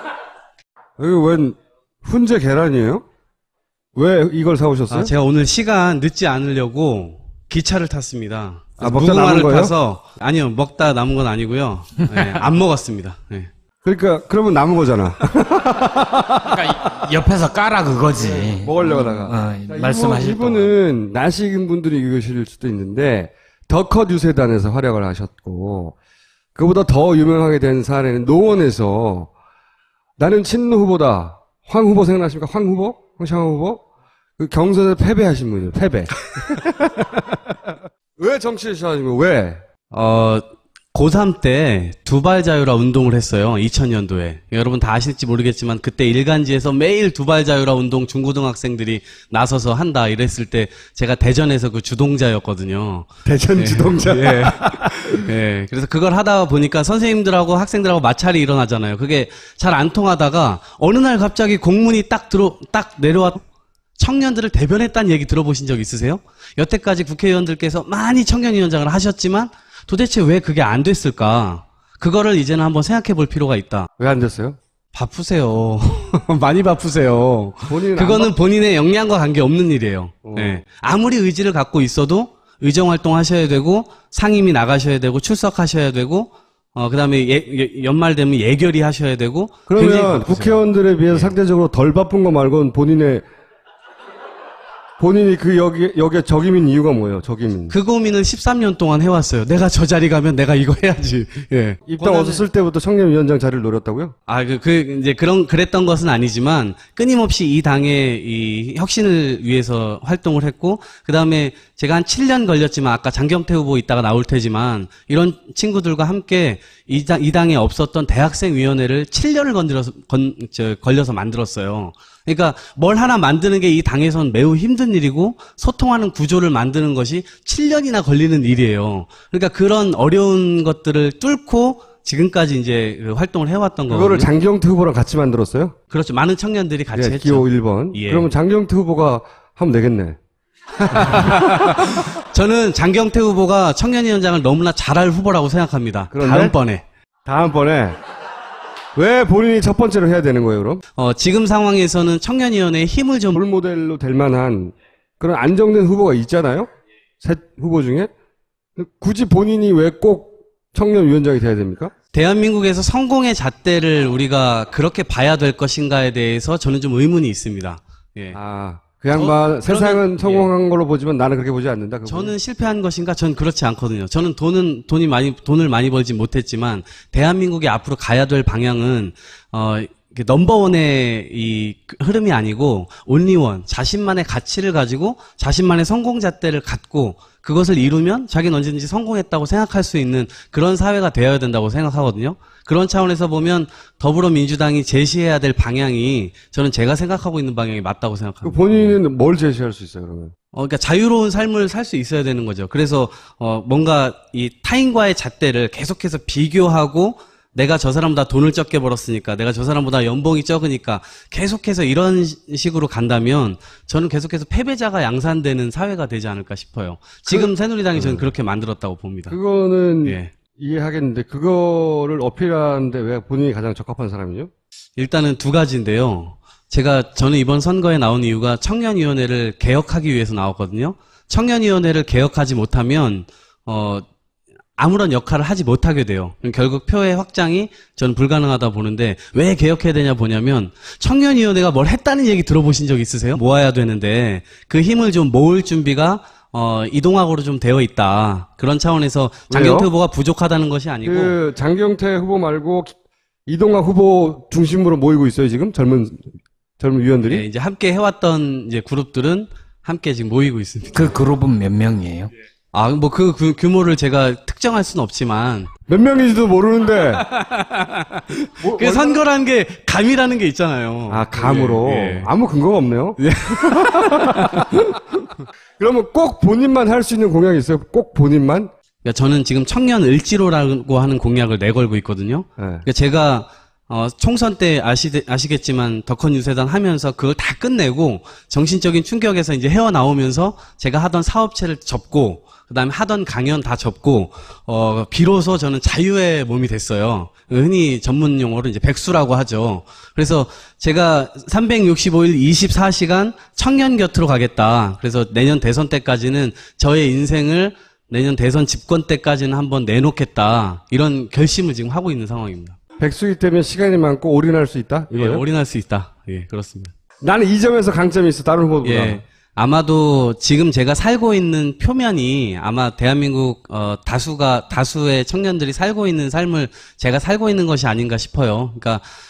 여기 웬 훈제 계란이에요? 왜 이걸 사오셨어요? 아, 제가 오늘 시간 늦지 않으려고 기차를 탔습니다. 아, 먹다 남은 거예요? 타서 아니요 먹다 남은 건 아니고요. 네, 안 먹었습니다. 네. 그러니까 그러면 남은 거잖아. 그러니까 옆에서 까라 그거지. 먹으려고 하다가. 어, 자, 말씀하실 이분은 나식인 분들이 읽으실 수도 있는데 더컷 유세단에서 활약을 하셨고 그보다 더 유명하게 된 사례는 노원에서 나는 친노 후보다 황 후보 생각나십니까? 황 후보? 황창호 후보? 그 경선에 패배하신 분이에요. 패배. 왜 정치를 시작하신 거예요? 왜? 어, 고3 때 두발 자유라 운동을 했어요. 2000년도에. 여러분 다 아실지 모르겠지만 그때 일간지에서 매일 두발 자유라 운동 중고등학생들이 나서서 한다 이랬을 때 제가 대전에서 그 주동자였거든요. 대전 주동자. 예. 예. 그래서 그걸 하다 보니까 선생님들하고 학생들하고 마찰이 일어나잖아요. 그게 잘 안 통하다가 어느 날 갑자기 공문이 딱 들어, 딱 내려왔, 청년들을 대변했다는 얘기 들어보신 적 있으세요? 여태까지 국회의원들께서 많이 청년위원장을 하셨지만 도대체 왜 그게 안 됐을까? 그거를 이제는 한번 생각해 볼 필요가 있다. 왜 안 됐어요? 바쁘세요. 많이 바쁘세요. 그거는 본인의 역량과 관계 없는 일이에요. 어. 예. 아무리 의지를 갖고 있어도 의정 활동 하셔야 되고 상임위 나가셔야 되고 출석하셔야 되고 어 그 다음에 예- 예- 연말 되면 예결위 하셔야 되고 그러면. 국회의원들에 비해서 상대적으로 덜 바쁜 거 말고는 본인의 본인이 그 여기 여기에 적임인 이유가 뭐예요? 적임인. 그 고민을 13년 동안 해왔어요. 내가 저 자리 가면 내가 이거 해야지. 예. 입당 얻었을 때부터 청년위원장 자리를 노렸다고요? 아, 그, 그, 이제 그런, 그랬던 것은 아니지만, 끊임없이 이 당의 이 혁신을 위해서 활동을 했고, 그 다음에 제가 한 7년 걸렸지만, 아까 장경태 후보 있다가 나올 테지만, 이런 친구들과 함께 이 당, 이 당에 없었던 대학생위원회를 7년을 건드려서, 건, 저, 걸려서 만들었어요. 그러니까 뭘 하나 만드는 게 이 당에선 매우 힘든 일이고, 소통하는 구조를 만드는 것이 7년이나 걸리는 일이에요. 그러니까 그런 어려운 것들을 뚫고, 지금까지 이제 그 활동을 해왔던 거거든요. 그거를 장경태 후보랑 같이 만들었어요? 그렇죠. 많은 청년들이 같이 예, 했죠. 기호 1번. 예. 그러면 장경태 후보가 하면 되겠네. 저는 장경태 후보가 청년위원장을 너무나 잘할 후보라고 생각합니다. 그런데? 다음번에. 다음번에 왜 본인이 첫 번째로 해야 되는 거예요, 그럼? 어, 지금 상황에서는 청년위원회에 힘을 좀 롤 모델로 될 만한 그런 안정된 후보가 있잖아요? 셋 후보 중에? 굳이 본인이 왜 꼭 청년위원장이 돼야 됩니까? 대한민국에서 성공의 잣대를 우리가 그렇게 봐야 될 것인가에 대해서 저는 좀 의문이 있습니다. 예. 아, 그 양반 저- 세상은 그러면- 성공한 걸로 보지만 나는 그렇게 보지 않는다. 그분은? 저는 실패한 것인가? 전 그렇지 않거든요. 저는 돈은 돈이 많이 돈을 많이 벌지 못했지만 대한민국이 앞으로 가야 될 방향은 어 넘버원의 이 흐름이 아니고 온리원 자신만의 가치를 가지고 자신만의 성공 잣대를 갖고 그것을 이루면 자기는 언제든지 성공했다고 생각할 수 있는 그런 사회가 되어야 된다고 생각하거든요. 그런 차원에서 보면 더불어민주당이 제시해야 될 방향이 저는 제가 생각하고 있는 방향이 맞다고 그 생각합니다. 본인은 뭘 제시할 수 있어요, 그러면? 어, 그러니까 자유로운 삶을 살 수 있어야 되는 거죠. 그래서 어, 뭔가 이 타인과의 잣대를 계속해서 비교하고 내가 저 사람보다 돈을 적게 벌었으니까, 내가 저 사람보다 연봉이 적으니까 계속해서 이런 시- 식으로 간다면 저는 계속해서 패배자가 양산되는 사회가 되지 않을까 싶어요. 지금 새누리당이 저는 그렇게 만들었다고 봅니다. 그거는 예. 이해하겠는데 그거를 어필하는데 왜 본인이 가장 적합한 사람이죠? 일단은 두 가지인데요. 제가 저는 이번 선거에 나온 이유가 청년위원회를 개혁하기 위해서 나왔거든요. 청년위원회를 개혁하지 못하면 어 아무런 역할을 하지 못하게 돼요. 결국 표의 확장이 저는 불가능하다 보는데 왜 개혁해야 되냐 보냐면 청년위원회가 뭘 했다는 얘기 들어보신 적 있으세요? 모아야 되는데 그 힘을 좀 모을 준비가 어 이동학으로 좀 되어 있다. 그런 차원에서 장경태 왜요? 후보가 부족하다는 것이 아니고 그 장경태 후보 말고 이동학 후보 중심으로 모이고 있어요 지금 젊은 젊은 위원들이 예, 이제 함께 해왔던 이제 그룹들은 함께 지금 모이고 있습니다. 그 그룹은 몇 명이에요? 아, 뭐 그 규모를 제가 특정할 수는 없지만 몇 명인지도 모르는데 뭐, 그 선거라는 게 감이라는 게 있잖아요. 아 감으로 예, 예. 아무 근거가 없네요. 그러면 꼭 본인만 할 수 있는 공약이 있어요? 꼭 본인만? 그러니까 저는 지금 청년 을지로라고 하는 공약을 내걸고 있거든요. 예. 그러니까 제가 어, 총선 때 아시, 아시겠지만 덕헌 유세단 하면서 그걸 다 끝내고 정신적인 충격에서 이제 헤어나오면서 제가 하던 사업체를 접고 그다음에 하던 강연 다 접고 어 비로소 저는 자유의 몸이 됐어요. 흔히 전문 용어로 이제 백수라고 하죠. 그래서 제가 365일 24시간 청년 곁으로 가겠다. 그래서 내년 대선 때까지는 저의 인생을 내년 대선 집권 때까지는 한번 내놓겠다. 이런 결심을 지금 하고 있는 상황입니다. 백수기 때문에 시간이 많고 올인할 수 있다? 예, 이거요? 올인할 수 있다. 예, 그렇습니다. 나는 이 점에서 강점이 있어 다른 후보보다. 예. 아마도 지금 제가 살고 있는 표면이 아마 대한민국 어, 다수가 다수의 청년들이 살고 있는 삶을 제가 살고 있는 것이 아닌가 싶어요. 그러니까